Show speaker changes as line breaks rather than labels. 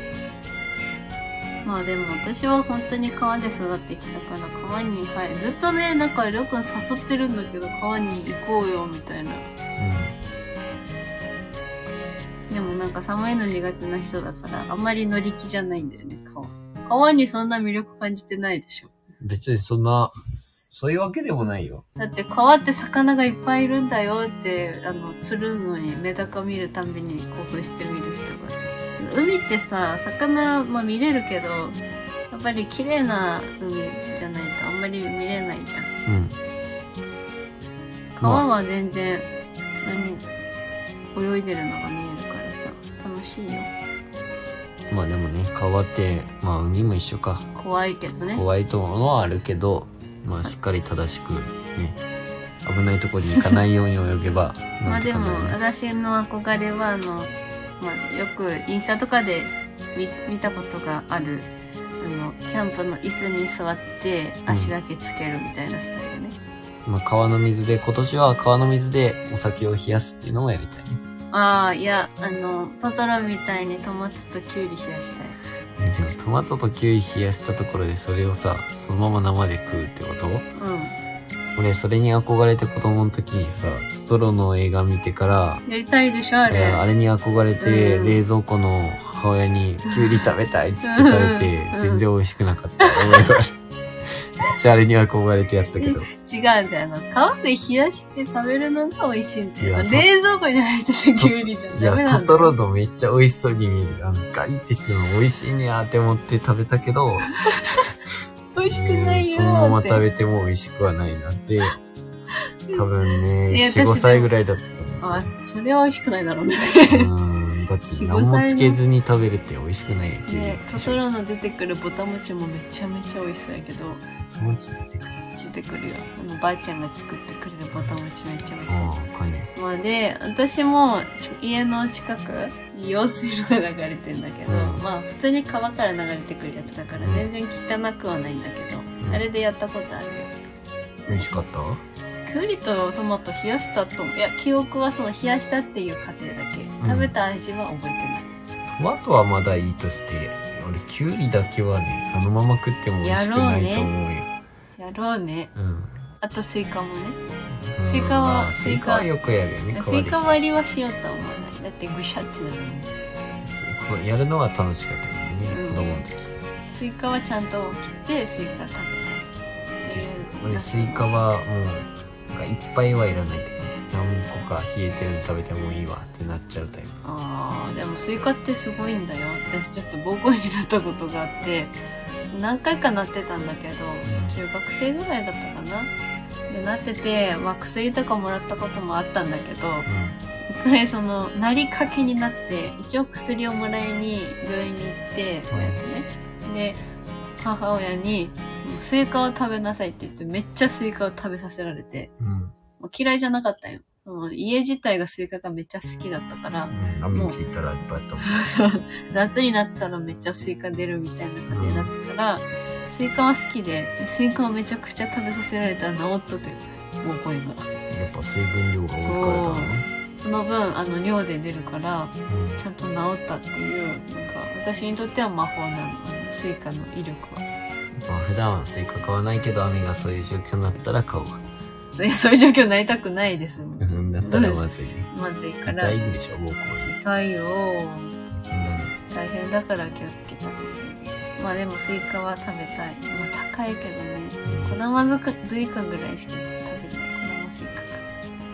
んまあでも私は本当に川で育ってきたから川に入るずっとねなんかりょうくん誘ってるんだけど川に行こうよみたいな
うん
でもなんか寒いの苦手な人だからあんまり乗り気じゃないんだよね川川にそんな魅力感じてないでしょ
別にそんな、そういうわけでもないよ。
だって川って魚がいっぱいいるんだよってあの釣るのにメダカ見るたんびに興奮して見る人が海ってさ魚、まあ、見れるけどやっぱり綺麗な海じゃないとあんまり見れないじゃん
うん。
川
まあ、
は全然普通に泳いでるのが見えるからさ楽しいよ
まあでもね、川って、まあ海も一緒か。
怖いけどね
怖いとものはあるけど、まあしっかり正しく、ね、危ないとこに行かないように泳げば、
ま
な
あ
んと
で
か
も
なるね
私の憧れはあの、まあ、よくインスタとかで見見たことがあるあのキャンプの椅子に座って足だけつけるみたいなスタイルね、
まあ川の水で、今年は川の水でお酒を冷やすっていうのもやりたいね。
ああいやあのトトロみたいにトマトとキュウリ冷やしたい
でもトマトとキウイ冷やしたところでそれをさ、そのまま生で食うってこと
う
俺それに憧れて子供の時にさ、トトロの映画見てから、
んやりたいでしょあ
い
れ、
やあれに憧れて、
うん
冷蔵庫の母親に「きゅうり食べたい」っつって食べて、
うん
全然美味しくなかった思いがある めっちゃあれに憧れてやったけど
違うんだよあの皮で冷やして食べるのが美味しいんだよ
いや
冷蔵庫に入ってたキュウリじゃ
い
ダメ
や
なん
ト
だ
ト
よ
ロのめっちゃ美味しそうに見えるあのガリってしてるの美味しいねやって思って食べたけど
美味しくないよ
うんそのま
ー
ま
って
食べても美味しくはないなって多分
いや
ね
私でも
45歳ぐらいだったと
あ
思
ーそれは美味しくないだろうね
うんだって何もつけずに食べるって美味しくないよきゅうり
ね、トトロの出てくるぼたもちもめちゃめちゃ美味しそうやけど
もうちょっと出てくる
出てくるよあのばあちゃんが作ってくれるぼたもちめっちゃ美味し
ああかね
そう、まあ、で私もちょ家の近くに用水路が流れてんだけど、
うん
まあ普通に川から流れてくるやつだから
うん
全然汚くはないんだけど、
うん
あれでやったことあるよ
美味しかった
きゅうりとトマト冷やしたといや記憶はその冷やしたっていう過程だけ
ん
食べた味は覚えてない、
トマトはまだいいとして俺キュウリだけはねあのまま食っても美味しくないと思うよ
やろうね
うん
あとスイカもね
うん
スイカは
まあ
ス
ス
イカ
イカはよくやるよね
スイカ割
り
りはしようとは思わないだってぐしゃってなるよね
やるのは楽しかったよね、
うん
子供の時
スイカはちゃんと切ってスイカ食べたいっていう
俺スイカはもうなんかいっぱいはいらないって感じ何個か冷えてるの食べてもいいわってなっちゃうタイプ
あーでもスイカってすごいんだよ私ちょっと暴行になったことがあって何回かなってたんだけど中学生ぐらいだったかなでなってて、まあ、薬とかもらったこともあったんだけど一回そのなりかけになって一応薬をもらいに病院に行ってこうやってねで母親に「スイカを食べなさい」って言ってめっちゃスイカを食べさせられて
うんうん
もう嫌いじゃなかったんよその家自体がスイカがめっちゃ好きだったから
うんうんラミンチ行ったらいっぱいあったもん
そうそう夏になったらめっちゃスイカ出るみたいな感じになったから、スイカは好きでスイカをめちゃくちゃ食べさせられたら治ったというもう声が
やっぱ水分量が多いからだろうね
その分あの尿で出るから
うん
ちゃんと治ったっていうなんか私にとっては魔法なのあのスイカの威力は
まあ普段はスイカ買わないけど雨がそういう状況になったら買おう
いやそう いう状況になりたくないですもん
うんだったらまずい
まずいから
痛いんでしょ膀胱に
痛いよ
う
大変だから気をつけた方がいいねまあでもスイカは食べたいまあ高いけどね
ん
小玉ずくずいかぐらいしか食べない小玉ずい